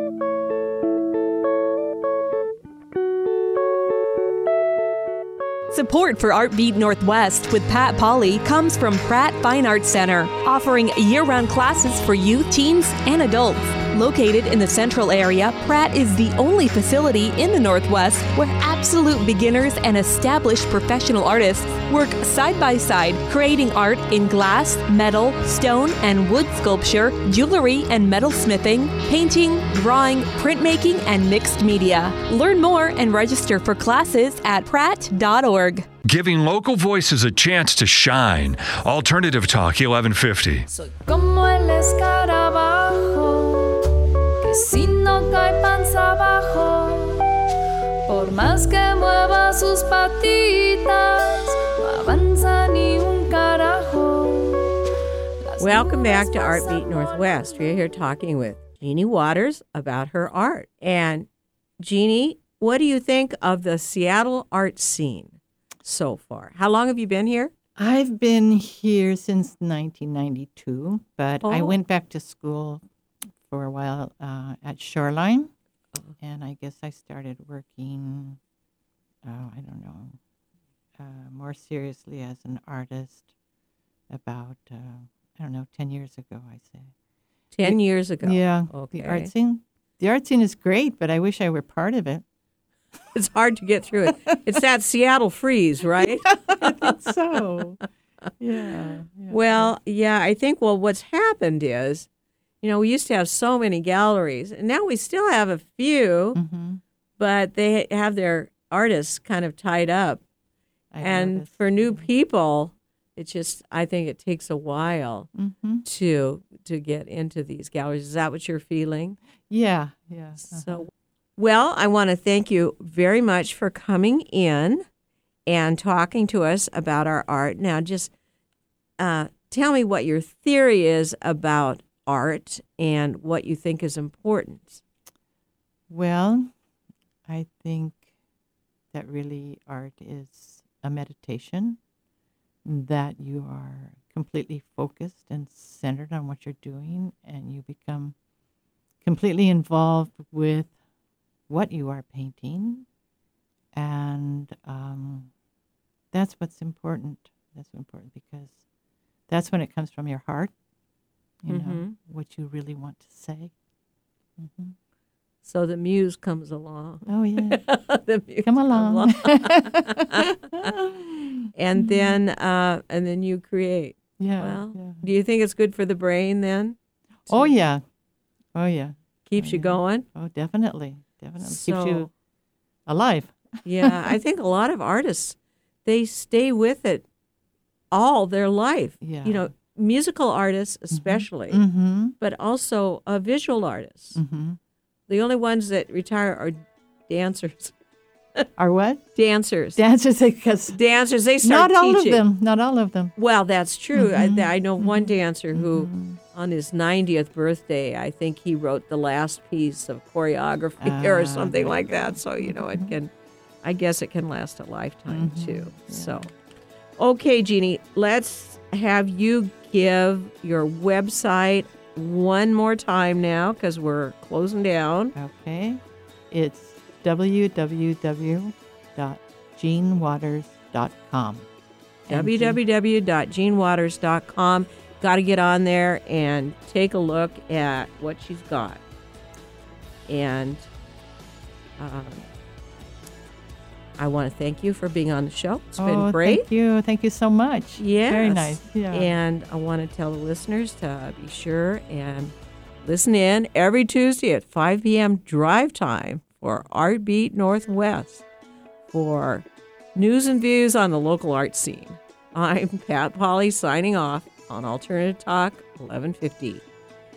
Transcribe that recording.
Support for Artbeat Northwest with Pat Polly comes from Pratt Fine Arts Center, offering year round classes for youth, teens, and adults. Located in the central area, Pratt is the only facility in the Northwest where absolute beginners and established professional artists work side by side, creating art in glass, metal, stone, and wood sculpture, jewelry and metal smithing, painting, drawing, printmaking, and mixed media. Learn more and register for classes at pratt.org. Giving local voices a chance to shine. Alternative Talk 1150. Si no cae panza abajo, por más que mueva sus patitas, no avanza ni un carajo. Las Welcome back to nubes Artbeat pasan Northwest. We're here talking with Jeannie Waters about her art. And Jeannie, what do you think of the Seattle art scene so far? How long have you been here? I've been here since 1992, but I Oh. went back to school for a while uh, at Shoreline, and I guess I started working, oh, I don't know, uh, more seriously as an artist about, uh, I don't know, 10 years ago, I say. 10 years ago. Yeah, Okay. the art scene. The art scene is great, but I wish I were part of it. It's hard to get through it. It's that Seattle freeze, right? so, yeah. yeah. Well, yeah, I think, well, what's happened is, you know, we used to have so many galleries, and now we still have a few, hmm but they have their artists kind of tied up. I and for new people, it just, I think it takes a while Mhm. to to get into these galleries. Is that what you're feeling? Yeah, yeah. uh-huh. So, well, I want to thank you very much for coming in and talking to us about our art. Now, just uh, tell me what your theory is about art and what you think is important. Well, I think that really art is a meditation, that you are completely focused and centered on what you're doing, and you become completely involved with what you are painting. And um, that's what's important. That's important because that's when it comes from your heart, you know, Mhm. what you really want to say. hmm So the muse comes along. Oh, yeah. the muse Come comes along. and then uh, and then you create. yeah, Well, yeah. do you think it's good for the brain then? Oh yeah. Oh yeah. Keeps you yeah. going? Oh definitely. Definitely keeps you alive. yeah, I think a lot of artists they stay with it all their life. Yeah. You know, musical artists especially, Mm-hmm. but also uh, visual artists. Mm-hmm. The only ones that retire are dancers. Are what? Dancers. Dancers, because Dancers, they start not all teaching. of them. Not all of them. Well, that's true. Mm-hmm. I, I know one dancer who, on his 90th birthday, I think he wrote the last piece of choreography or Ah, something like that. So, you know, Mm-hmm. it can, I guess it can last a lifetime too. So, okay, Jeannie, let's have you give your website one more time now because we're closing down. Okay. It's www.jeannewaters.com. Www.genewaters.com. Got to get on there and take a look at what she's got. And um, I want to thank you for being on the show. It's oh, been great. Thank you. Thank you so much. Yes. Very nice. Yeah. And I want to tell the listeners to be sure and listen in every Tuesday at 5 p.m. drive time for Art Beat Northwest for news and views on the local art scene. I'm Pat Polly signing off on Alternative Talk 1150.